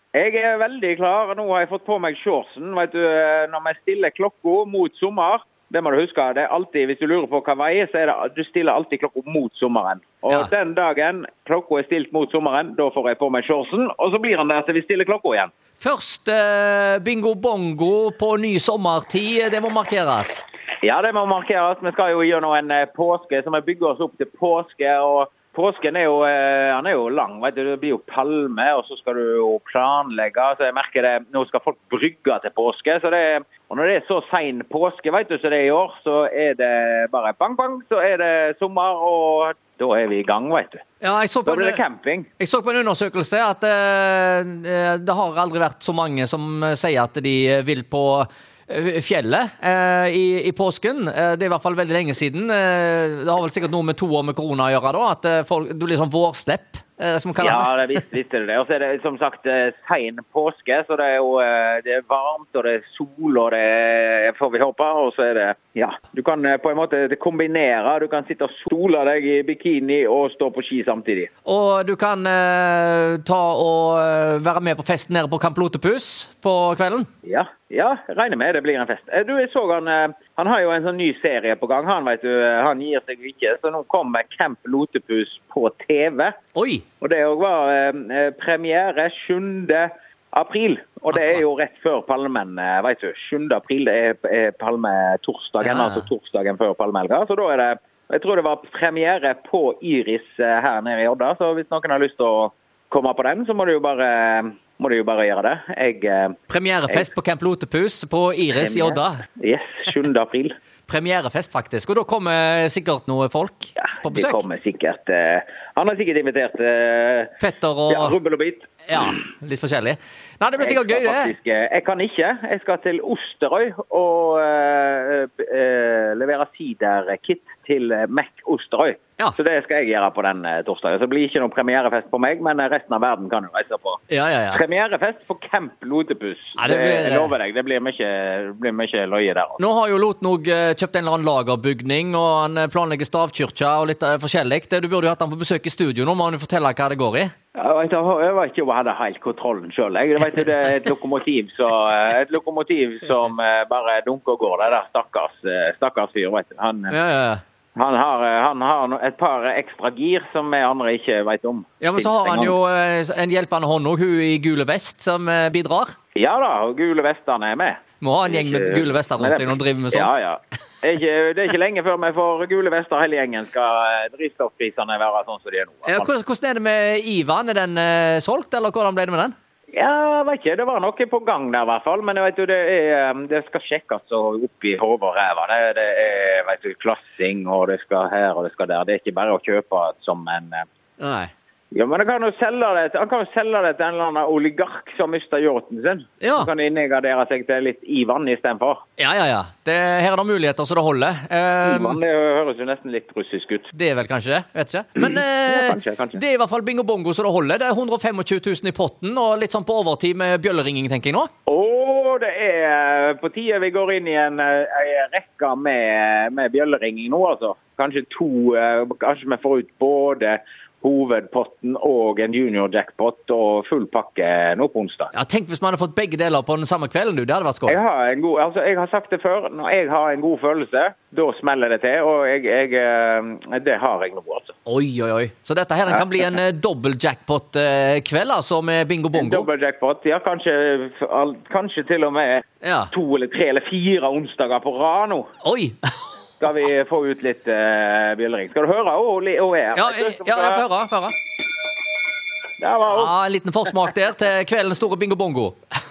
Jeg er veldig klar. Nå har jeg fått på meg shortsen. Vet du, eh, når vi stiller klokka mot sommer det må du huske, det er alltid, Hvis du lurer på hva veier, så er det at du stiller alltid klokka mot sommeren. Og Ja. Den dagen klokka er stilt mot sommeren, da får jeg på meg shortsen, og så blir den der til vi stiller klokka igjen. Først eh, bingo bongo på ny sommertid. eh, Det må markeres. Ja, det må markeres. Vi skal jo gjennom en eh, påske som vi bygger oss opp til påske. og Påsken er jo, eh, han er jo lang. vet du. Det blir jo palme, og så skal du jo planlegge. Så jeg merker det, Nå skal folk brygge til påske. så det, og Når det er så sein påske vet du, som det er i år, så er det bare bang-bang. Så er det sommer, og da er vi i gang, vet du. Ja, jeg, så på Da blir det en, camping. jeg så på en undersøkelse at eh, eh, det har aldri vært så mange som eh, sier at de eh, vil på eh, fjellet eh, i, i påsken. Eh, det er i hvert fall veldig lenge siden. Eh, det har vel sikkert noe med to år med korona å gjøre, da. At eh, folk, det blir sånn vårstepp, eh, som kaller Ja, det. det visste, visste du det. Og så er det som sagt eh, sein påske, så det er jo eh, det er varmt og det er sol og det er, får vi håpe. Og så er det ja, du kan eh, på en måte kombinere. Du kan sitte og sole deg i bikini og stå på ski samtidig. Og du kan eh, ta og eh, være med på festen nede på Kamp Lotepus på kvelden. Ja, ja, regner med det blir en fest. Eh, Du, jeg så han eh, Han har jo en sånn ny serie på gang, han vet du. eh, Han gir seg jo ikke. Så nå kommer Camp Lotepus på TV. Oi! Og det òg var eh, premiere 7. april. Og det er jo rett før palmen, eh, vet du. 7. april det er, er palmetorsdagen, Ja. altså torsdagen før palmehelga. Så da er det Jeg tror det var premiere på Iris eh, her nede i Odda, så hvis noen har lyst til å komme på den, så må du jo bare, må du jo bare gjøre det. Jeg eh, Premierefest på Camp Lotepus på Iris i Odda. Yes, 7. april. Premierefest, faktisk. Og da kommer sikkert noen folk Ja, på det besøk. kommer sikkert eh, Han har sikkert invitert eh, Petter og ja, rubbel og bit. Ja, litt forskjellig. Nei, det blir sikkert jeg gøy, skal det. faktisk, eh, Jeg kan ikke. Jeg skal til Osterøy og eh, b- eh, levere siderkit til eh, Mac Osterøy. Ja. Så det skal jeg gjøre på den eh, torsdagen. Så det blir ikke noen premierefest på meg, men eh, resten av verden kan jo reise på. Ja, ja, ja. Premierefest på Camp Lodepus. Ja, det blir- jeg lover deg, det blir mye, blir mye løye der. Altså. Nå har jo Loten òg kjøpt en eller annen lagerbygning, og han eh, planlegger stavkirke og litt eh, forskjellig. Det- Du burde jo hatt han på besøk i studio nå, må han jo fortelle hva det går i. Jeg vet ikke- jeg vet ikke om jeg hadde helt kontrollen sjøl. Det er et lokomotiv, så, eh, et lokomotiv som eh, bare dunker og går. Det der stakkars, eh, stakkars fyr. Vet du. Han, eh, Ja, ja, ja. Han har, eh, han har no- et par ekstra gir som vi andre ikke vet om. Ja, men så har han jo eh, en hjelpende hånd òg, hun i gule vest, som eh, bidrar. Ja da, og gule vestene er med. Må ha en gjeng med gule vester rundt seg når han driver med Ja, sånt. ja. Det er, ikke, det er ikke lenge før vi får gule vester hele gjengen. Skal eh, drivstoffprisene være sånn som de er nå? Ja, hvordan hvordan er det med Ivan? Er den eh, solgt, eller hvordan ble det med den? Ja, jeg vet ikke. Det var noe på gang der, i hvert fall. Men jeg vet jo, det, er, eh, det skal sjekkes og opp i hodet og ræva. Det, det er vet du, klassing, og det skal her og det skal der. Det er ikke bare å kjøpe som en eh, Nei. Ja, men han kan jo selge det, han kan jo selge det til en eller annen oligark som mister yachten sin. Ja. Så kan de innegardere seg til litt Ivan istedenfor. Ja, ja, ja. Det, her er det muligheter så det holder. Eh, Ivan det høres jo nesten litt russisk ut. det er vel kanskje det? Vet ikke. Men eh, Mm. Ja, kanskje, kanskje. det er i hvert fall bingo bongo så det holder. Det er 125 000 i potten, og litt sånn på overtid med bjølleringing, tenker jeg nå. Å, det er eh, på tide vi går inn i en, eh, en rekke med, eh, med bjølleringing nå, altså. Kanskje to eh, Kanskje vi får ut både hovedpotten og en junior jackpot og full pakke nå på onsdag. Ja, Tenk hvis man hadde fått begge deler på den samme kvelden, du. Det hadde vært skål. Jeg har, en god, altså jeg har sagt det før. Når jeg har en god følelse, da smeller det til. Og jeg, jeg, eh, det har jeg nå, altså. Oi, oi, oi. Så dette her kan bli en eh, dobbel jackpot-kveld, altså, med bingo En bongo. Double jackpot. Ja, kanskje, all- kanskje til og med Ja. to eller tre eller fire onsdager på rad nå. Oi! Skal vi få ut litt uh, bjellering. Skal du høre? Hun oh, er her. Ja, jeg, ja, jeg får høre. jeg får høre. Der var hun. Ja, En liten forsmak der til kveldens store bingo bongo.